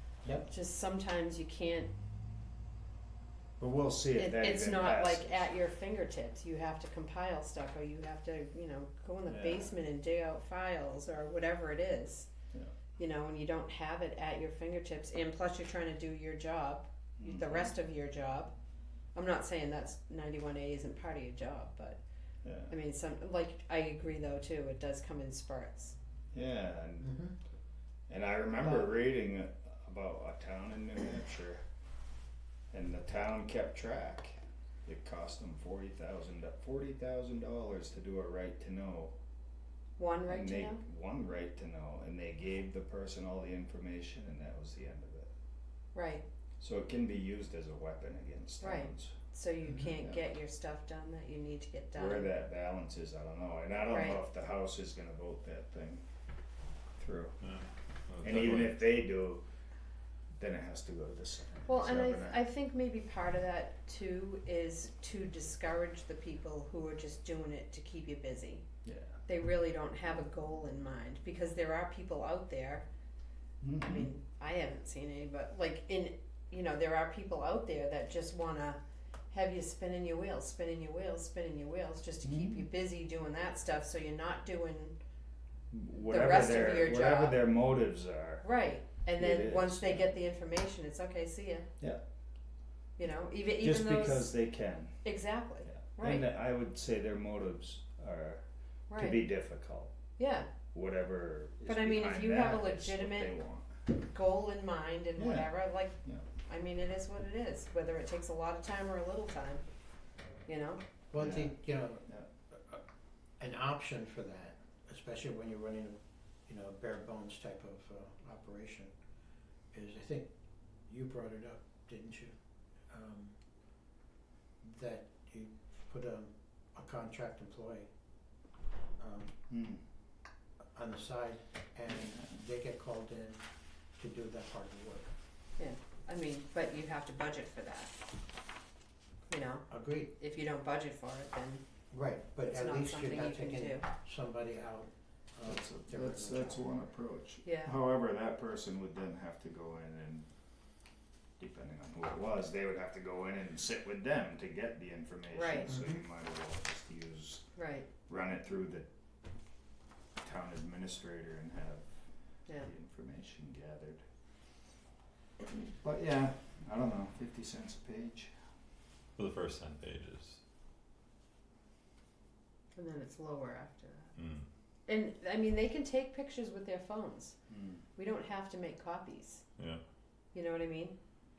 Yep. Just sometimes you can't, But we'll see if it, that it's even not passes. like at your fingertips, you have to compile stuff, or you have to, you know, go in the Yeah. basement and dig out files, or whatever it is. Yeah. You know, and you don't have it at your fingertips, and plus you're trying to do your job, the Mhm. rest of your job. I'm not saying that's ninety-one A isn't part of your job, but, Yeah, I mean, some, like, I agree though too, it does come in spurts. yeah, and, Mm-hmm. and I remember But- reading about a town in New Hampshire, and the town kept track. It cost them forty thousand forty thousand dollars to do a right to know. One right and to they, know? One right to know, and they gave the person all the information, and that was the end of it. Right, So it can be used as a weapon against Right. towns. so you Mhm. can't Yeah. get your stuff done that you need to get done. Where that balance is, I don't know, and I don't Right. know if the House is gonna vote that thing through. Yeah. Oh, And even if they do, then it has to go to the Senate. Well, and I, It's not I think maybe part of that too is to discourage the people who are just doing it to keep you busy. gonna- They really don't have a goal in mind because there are people out there. I Yeah. mean, I haven't seen any, but like in, you know, there are people out there that just wanna have you spinning your wheels, spinning your wheels, spinning your wheels, just to keep Mhm. you busy doing that stuff, so you're not doing Whatever rest of their, your whatever job. their motives are, Right, and It then is, once they yeah. get the information, it's okay, see ya. Yeah. You know, even just even because those, they can, exactly, yeah. Right. And I would say their motives are to right, be difficult, yeah, whatever is But I mean, if behind you have a that is what they legitimate- want. goal in mind and Yeah. whatever, like, Yeah. I mean, it is what it is, whether it takes a lot of time or a little time, you know, One Yeah. thing, you know, an option for that, especially when you're running, you know, a bare bones type of uh, operation, is I think you brought it up, didn't you? Um, that you put a, a contract employee um, Mm. on the side and they get called in to do that part of the work. I mean, but you have to budget for that. You know, Agreed, if you don't budget for it, then right, but it's at not least you're something you not can do, taking somebody out of That's, a- their that's, original that's job. one approach. yeah, However, that person would then have to go in and, depending on who it was, they would have to go in and sit with them to get the information, Right. so you might as well just use right, run it through the town administrator and have yeah, the information gathered. But yeah, I don't know, fifty cents a page. For the first ten pages. and then it's lower after that. Mm. And, I mean, they can take pictures with their phones, Mm. we don't have to make copies. Yeah. You know what I mean?